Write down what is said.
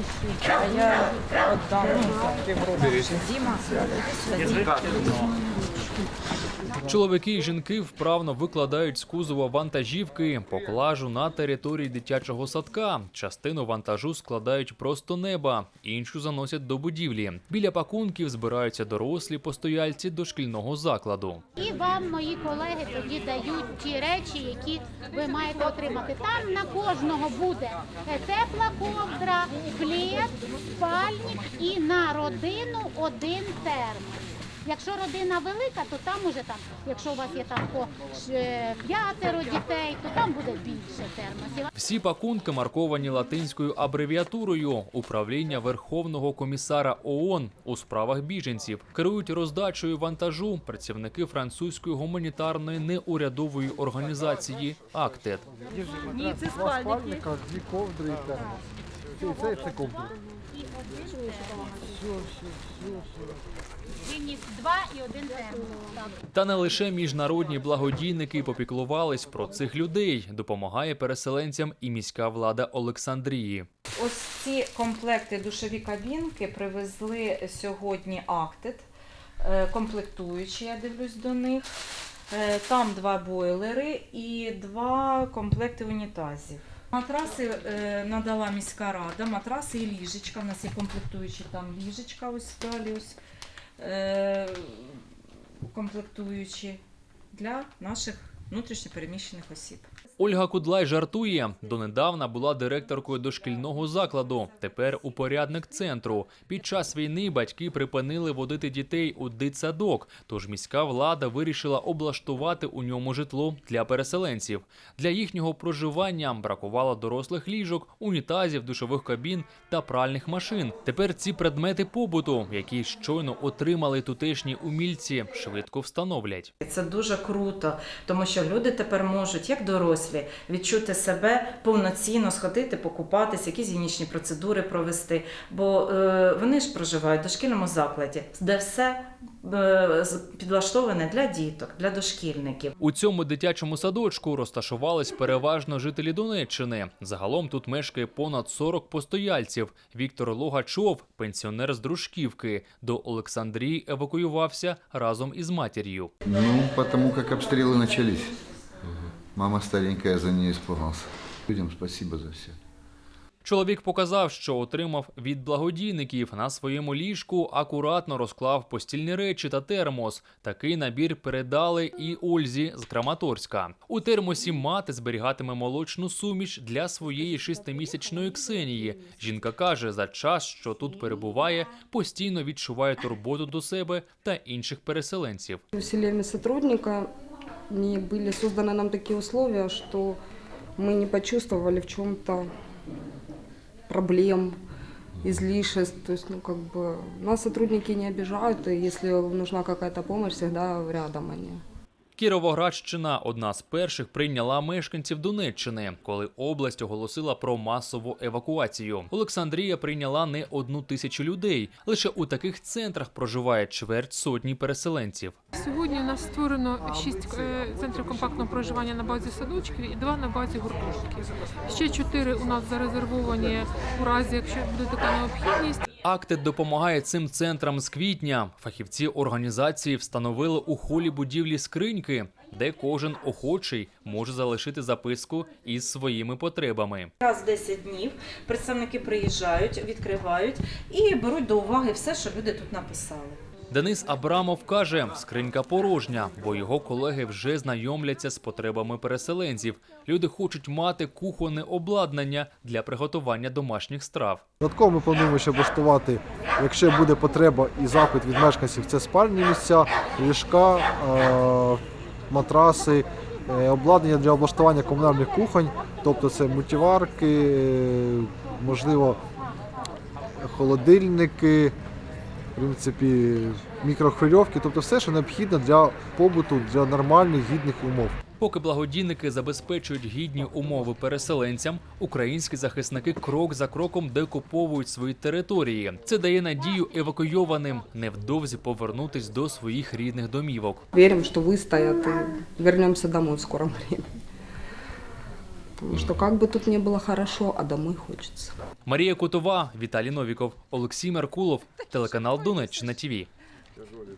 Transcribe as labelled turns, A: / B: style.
A: А я отдам ну, півроку. Діма,
B: Чоловіки і жінки вправно викладають з кузова вантажівки поклажу на території дитячого садка. Частину вантажу складають просто неба, іншу заносять до будівлі. Біля пакунків збираються дорослі постояльці дошкільного закладу.
C: І вам мої колеги тоді дають ті речі, які ви маєте отримати. Там на кожного буде е, тепла ковдра, спальник і на родину один термос. Якщо родина велика, то там уже там, якщо у вас є там по е, п'ятеро дітей, то там буде більше термосів.
B: Всі пакунки марковані латинською абревіатурою Управління Верховного комісара ООН у справах біженців. Керують роздачею вантажу працівники французької гуманітарної неурядової організації АКТЕД.
D: Ні, це спальники. Дві ковдри і термос. Це, це, це ковдри.
C: Виніс два і один. Так.
B: Та не лише міжнародні благодійники попіклувались про цих людей. Допомагає переселенцям і міська влада Олександрії.
A: Ось ці комплекти душові кабінки привезли сьогодні Актед, е, комплектуючі, я дивлюсь до них. Е, Там два бойлери і два комплекти унітазів. Матраси е, надала міська рада, матраси і ліжечка. У нас є комплектуючі там ліжечка, ось далі ось е, комплектуючі для наших внутрішньопереміщених осіб.
B: Ольга Кудлай жартує. Донедавна була директоркою дошкільного закладу. Тепер упорядник центру. Під час війни батьки припинили водити дітей у дитсадок, тож міська влада вирішила облаштувати у ньому житло для переселенців. Для їхнього проживання бракувало дорослих ліжок, унітазів, душових кабін та пральних машин. Тепер ці предмети побуту, які щойно отримали тутешні умільці, швидко встановлять.
A: Це дуже круто, тому що люди тепер можуть, як дорослі, відчути себе повноцінно, сходити, покупатись, якісь гігієнічні процедури провести. Бо е, вони ж проживають в дошкільному закладі, де все е, з- підлаштоване для діток, для дошкільників.
B: У цьому дитячому садочку розташувались переважно жителі Донеччини. Загалом тут мешкає понад 40 постояльців. Віктор Логачов, пенсіонер з Дружківки, до Олександрії евакуювався разом із матір'ю.
E: Ну, потому как обстрелы начались. Мама старенькая за нее испугался. Людям спасибо за все.
B: Чоловік показав, що отримав від благодійників на своєму ліжку, акуратно розклав постільні речі та термос. Такий набір передали і Ользі з Краматорська. У термосі мати зберігатиме молочну суміш для своєї шестимісячної Ксенії. Жінка каже, за час, що тут перебуває, постійно відчуває турботу до себе та інших переселенців.
F: Усилиями сотрудника не были созданы нам такие условия, что мы не почувствовали в чем-то проблем, излишеств. То есть, ну, как бы, нас сотрудники не обижают, и если нужна какая-то помощь, всегда рядом они.
B: Кіровоградщина одна з перших прийняла мешканців Донеччини, коли область оголосила про масову евакуацію. Олександрія прийняла не одну тисячу людей. Лише у таких центрах проживає чверть сотні переселенців.
G: Сьогодні у нас створено шість е, центрів компактного проживання на базі садочків і два на базі гуртожитків. Ще чотири у нас зарезервовані у разі, якщо буде така необхідність.
B: Актед допомагає цим центрам з квітня. Фахівці організації встановили у холі будівлі скриньки, де кожен охочий може залишити записку із своїми потребами.
A: Раз в 10 днів представники приїжджають, відкривають і беруть до уваги все, що люди тут написали.
B: Денис Абрамов каже, скринька порожня, бо його колеги вже знайомляться з потребами переселенців. Люди хочуть мати кухонне обладнання для приготування домашніх страв.
D: Додатково ми плануємо ще облаштувати, якщо буде потреба і запит від мешканців, це спальні місця, ліжка, е, матраси, е, обладнання для облаштування комунальних кухонь, тобто це мультиварки, е, можливо, холодильники, в принципі, мікрохвильовки, тобто все, що необхідно для побуту, для нормальних гідних умов.
B: Поки благодійники забезпечують гідні умови переселенцям, українські захисники крок за кроком декуповують свої території. Це дає надію евакуйованим невдовзі повернутись до своїх рідних домівок.
F: Верим, что выстоят и вернемся домой в скором времени. Потому что как бы тут не было хорошо, а домой хочется.
B: Марія Кутова, Віталій Новіков, Олексій Меркулов, телеканал Донеччина ТІВІ.